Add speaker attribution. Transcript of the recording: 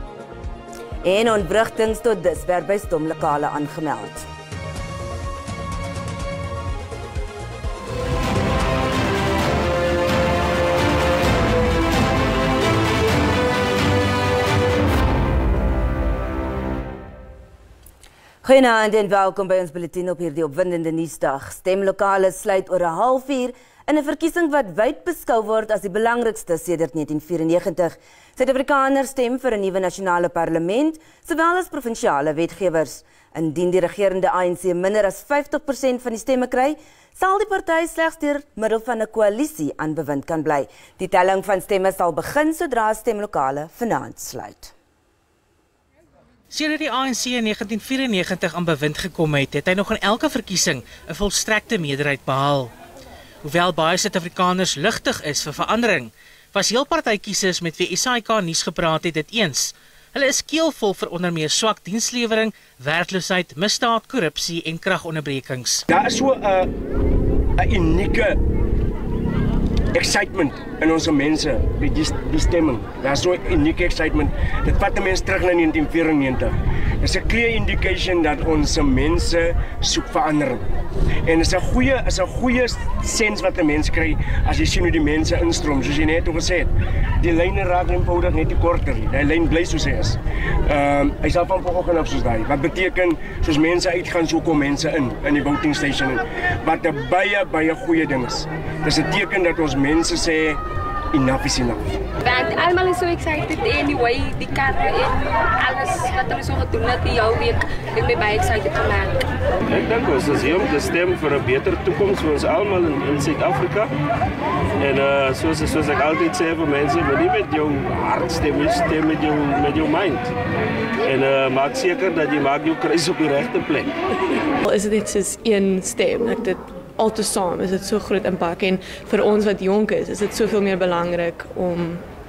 Speaker 1: En ontwrigtings tot dusver by stomlokale aangemeld. Goeienaand en welkom by ons bulletin op hierdie opwindende nuusdag. Stemlokale sluit oor 'n halfuur in 'n verkiesing wat wyd beskou word as die belangrikste sedert 1994. Suid-Afrikaners stem vir 'n nuwe nasionale parlement, sowel as provinsiale wetgewers. Indien die regerende ANC minder as 50% van die stemme kry, sal die party slegs deur middel van 'n koalisie aan bewind kan bly. Die telling van stemme sal begin sodra stemlokale vanaand sluit.
Speaker 2: Sedert die ANC in 1994 aan bewind gekom het, het hy nog in elke verkiesing 'n volstrekte meerderheid behaal. Hoewel baie Suid-Afrikaners ligtig is vir verandering, was heel partytjies met wie SAK nuus gepraat het dit eens. Hulle is keelvol vir onder meer swak dienslewering, werkloosheid, misdaad, korrupsie en kragonderbrekings.
Speaker 3: Daar is so 'n 'n unieke excitement in ons mense met die, die stemming. Daar's so unieke excitement. Dit vat mense terug na 1994. Dis 'n clear indication dat ons mense soek verandering. En dit is 'n goeie is 'n goeie sens wat 'n mens kry as jy sien hoe die mense instroom, soos jy net gesê het. Die lyne raak eenvoudig net te korter. Die lyn bly soos hy is. Ehm um, hy sal van vanoggend af soos daai. Wat beteken soos mense uitgaan, so kom mense in in die voting station. Wat 'n baie baie goeie ding is. Dis 'n teken dat ons mense sê enough is enough.
Speaker 4: Want almal is so excited anyway, die karre en alles wat hulle so gedoen het die hele week, het my baie excited gemaak.
Speaker 5: Ek dink ons is hier om te stem vir 'n beter toekoms vir ons almal in, in Suid-Afrika. En uh soos soos ek altyd sê vir mense, moet nie met jou hart stem, stem met jou met jou mind. En uh maak seker dat jy maak jou kruis op die regte plek.
Speaker 6: Is dit net soos een stem? Ek dit altesaam is dit so groot impak en vir ons wat jonk is, is dit soveel meer belangrik om